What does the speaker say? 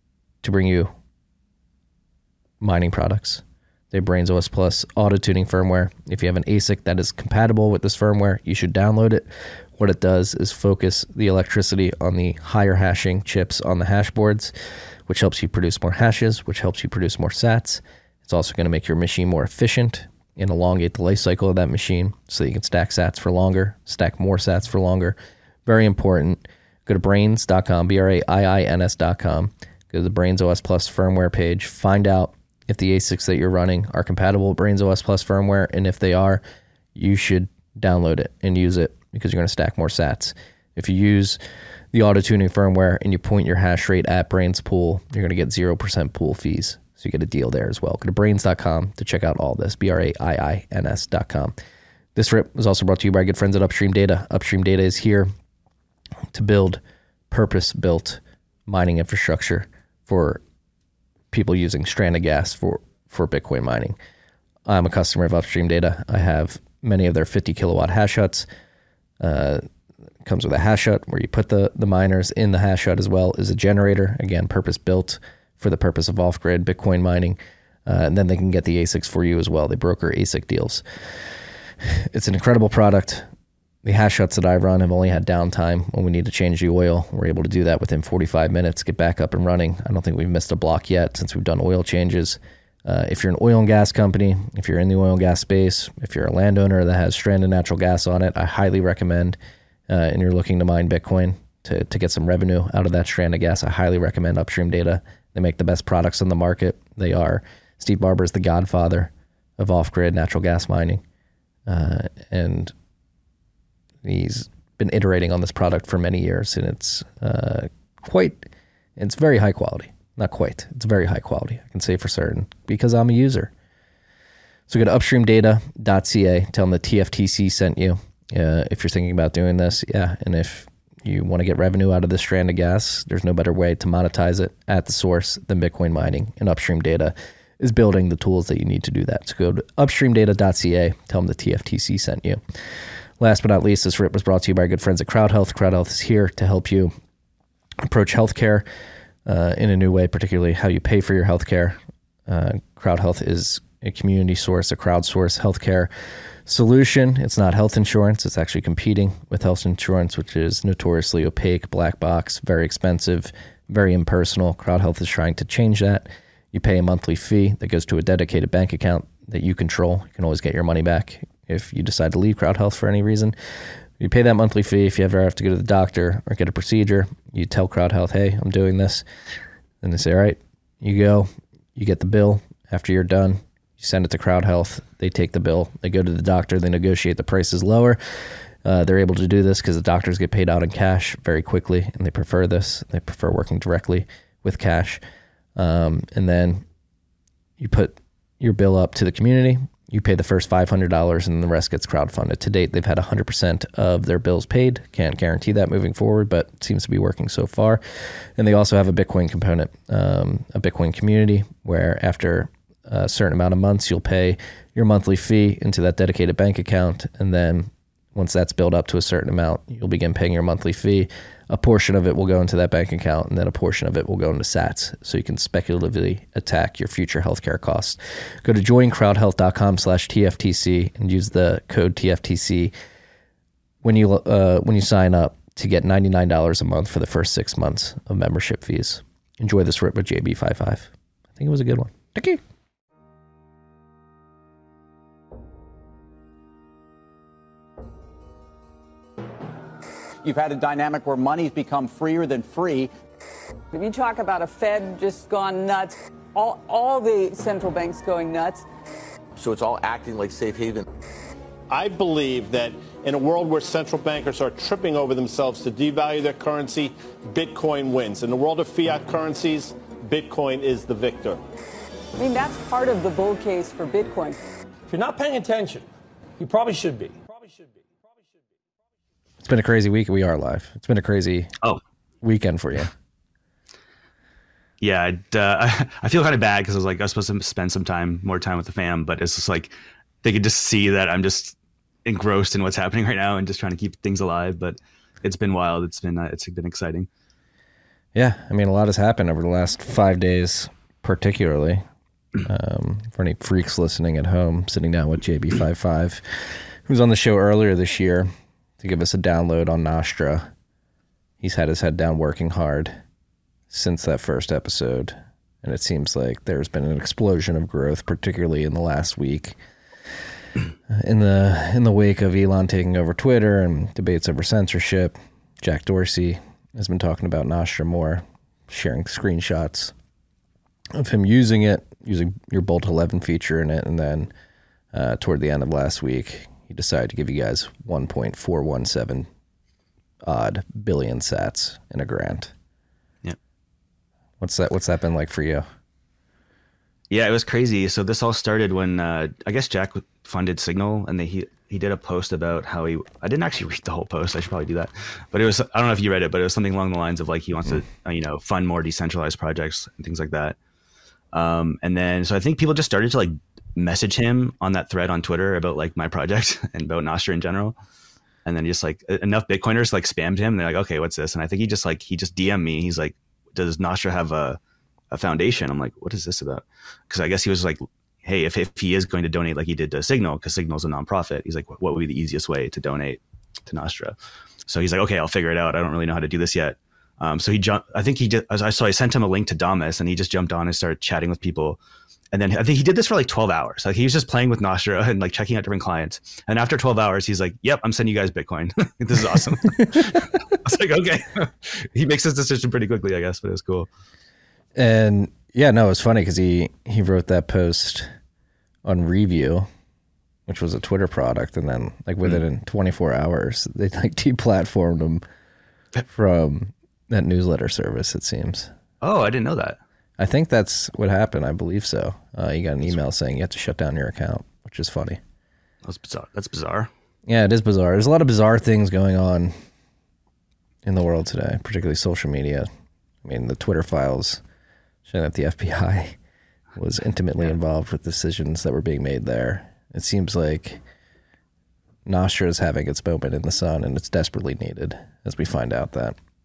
to bring you mining products. They have Braiins OS Plus auto tuning firmware. If you have an ASIC that is compatible with this firmware, you should download it. What it does is focus the electricity on the higher hashing chips on the hash boards, which helps you produce more hashes, which helps you produce more sats. It's also going to make your machine more efficient and elongate the life cycle of that machine so that you can stack sats for longer, stack more sats for longer. Very important. Go to braiins.com, B R A I I N S.com. Go to the Braiins OS Plus firmware page. Find out if the ASICs that you're running are compatible with Braiins OS Plus firmware. And if they are, you should download it and use it because you're going to stack more sats. If you use the auto tuning firmware and you point your hash rate at Braiins Pool, you're going to get 0% pool fees. So you get a deal there as well. Go to braiins.com to check out all this. B R A I I N S.com. This rip was also brought to you by our good friends at Upstream Data. Upstream Data is here to build purpose built mining infrastructure for people using stranded gas for, for Bitcoin mining. I'm a customer of Upstream Data. I have many of their 50 kilowatt hash huts. Uh, comes with a hash hut where you put the, the miners in the hash hut as well as a generator, again, purpose built for the purpose of off grid Bitcoin mining. Uh, and then they can get the ASICs for you as well. They broker ASIC deals. It's an incredible product. The hash huts that I run have only had downtime when we need to change the oil. We're able to do that within 45 minutes, get back up and running. I don't think we've missed a block yet since we've done oil changes. Uh, if you're an oil and gas company, if you're in the oil and gas space, if you're a landowner that has stranded natural gas on it, I highly recommend, uh, and you're looking to mine Bitcoin to, to get some revenue out of that stranded gas, I highly recommend Upstream Data. They make the best products on the market. They are, Steve Barbour is the godfather of off grid natural gas mining. Uh, and he's been iterating on this product for many years, and it's uh, quite, it's very high quality. Not quite. It's very high quality. I can say for certain because I'm a user. So go to upstreamdata.ca. Tell them the TFTC sent you. Uh, if you're thinking about doing this, yeah. And if you want to get revenue out of this strand of gas, there's no better way to monetize it at the source than Bitcoin mining. And Upstream Data is building the tools that you need to do that. So go to upstreamdata.ca. Tell them the TFTC sent you. Last but not least, this RIP was brought to you by our good friends at Crowd Health. Crowd Health is here to help you approach healthcare uh, in a new way, particularly how you pay for your healthcare. Uh, Crowd Health is a community source, a crowdsource healthcare solution. It's not health insurance. It's actually competing with health insurance, which is notoriously opaque, black box, very expensive, very impersonal. Crowd Health is trying to change that. You pay a monthly fee that goes to a dedicated bank account that you control. You can always get your money back if you decide to leave Crowd Health for any reason. You pay that monthly fee if you ever have to go to the doctor or get a procedure. You tell Crowd Health, hey, I'm doing this. And they say, all right, you go, you get the bill. After you're done, you send it to Crowd Health. They take the bill. They go to the doctor. They negotiate the prices lower. Uh, they're able to do this because the doctors get paid out in cash very quickly, and they prefer this. They prefer working directly with cash. Um, and then you put your bill up to the community you pay the first $500 and the rest gets crowdfunded. To date, they've had 100% of their bills paid. Can't guarantee that moving forward, but seems to be working so far. And they also have a Bitcoin component, um, a Bitcoin community, where after a certain amount of months, you'll pay your monthly fee into that dedicated bank account. And then once that's built up to a certain amount, you'll begin paying your monthly fee. A portion of it will go into that bank account and then a portion of it will go into sats so you can speculatively attack your future healthcare costs. Go to joincrowdhealth.com slash tftc and use the code tftc when you uh, when you sign up to get $99 a month for the first six months of membership fees. Enjoy this rip with jb55 i think it was a good one. Thank you You've had a dynamic where money's become freer than free. If you talk about a Fed just gone nuts, all, all the central banks going nuts. So it's all acting like safe haven. I believe that in a world where central bankers are tripping over themselves to devalue their currency, Bitcoin wins. In the world of fiat currencies, Bitcoin is the victor. I mean, that's part of the bull case for Bitcoin. If you're not paying attention, you probably should be. It's been a crazy week. We are live. It's been a crazy oh weekend for you. Yeah, uh, I feel kind of bad because I was like I was supposed to spend some time, more time with the fam, but it's just like they could just see that I'm just engrossed in what's happening right now and just trying to keep things alive. But it's been wild. It's been uh, it's been exciting. Yeah, I mean, a lot has happened over the last five days, particularly. Um, for any freaks listening at home, sitting down with JB55, who's on the show earlier this year, to give us a download on Nostr. He's had his head down working hard since that first episode. And it seems like there's been an explosion of growth, particularly in the last week. In the in the wake of Elon taking over Twitter and debates over censorship, Jack Dorsey has been talking about Nostr more, sharing screenshots of him using it, using your Bolt 11 feature in it, and then uh, toward the end of last week, he decided to give you guys 1.417 odd billion sats in a grant. Yeah. What's that what's that been like for you? Yeah, it was crazy. So this all started when uh, I guess Jack funded Signal and they, he he did a post about how he I didn't actually read the whole post. I should probably do that. But it was I don't know if you read it, but it was something along the lines of like he wants mm. to uh, you know fund more decentralized projects and things like that. Um, and then so I think people just started to like message him on that thread on Twitter about like my project and about Nostr in general. And then just like enough Bitcoiners like spammed him. they're like, okay, what's this? And I think he just like he just DM'd me. He's like, does Nostr have a a foundation? I'm like, what is this about? Because I guess he was like, hey, if if he is going to donate like he did to Signal, because Signal's a nonprofit, he's like, what would be the easiest way to donate to Nostr? So he's like, okay, I'll figure it out. I don't really know how to do this yet. Um, so he jumped. I think he did. I saw. I sent him a link to Damus, and he just jumped on and started chatting with people and then I think he did this for like 12 hours. Like he was just playing with Nostr and like checking out different clients. And after 12 hours, he's like, "Yep, I'm sending you guys Bitcoin. this is awesome." I was like, "Okay." he makes his decision pretty quickly, I guess, but it was cool. And yeah, no, it was funny because he he wrote that post on Revue, which was a Twitter product, and then like within hmm. 24 hours, they like deplatformed him from that newsletter service. It seems. Oh, I didn't know that. I think that's what happened. I believe so. Uh, you got an email saying you have to shut down your account, which is funny. That's bizarre. That's bizarre. Yeah, it is bizarre. There's a lot of bizarre things going on in the world today, particularly social media. I mean, the Twitter files showing that the FBI was intimately involved with decisions that were being made there. It seems like Nostr is having its moment in the sun, and it's desperately needed as we find out that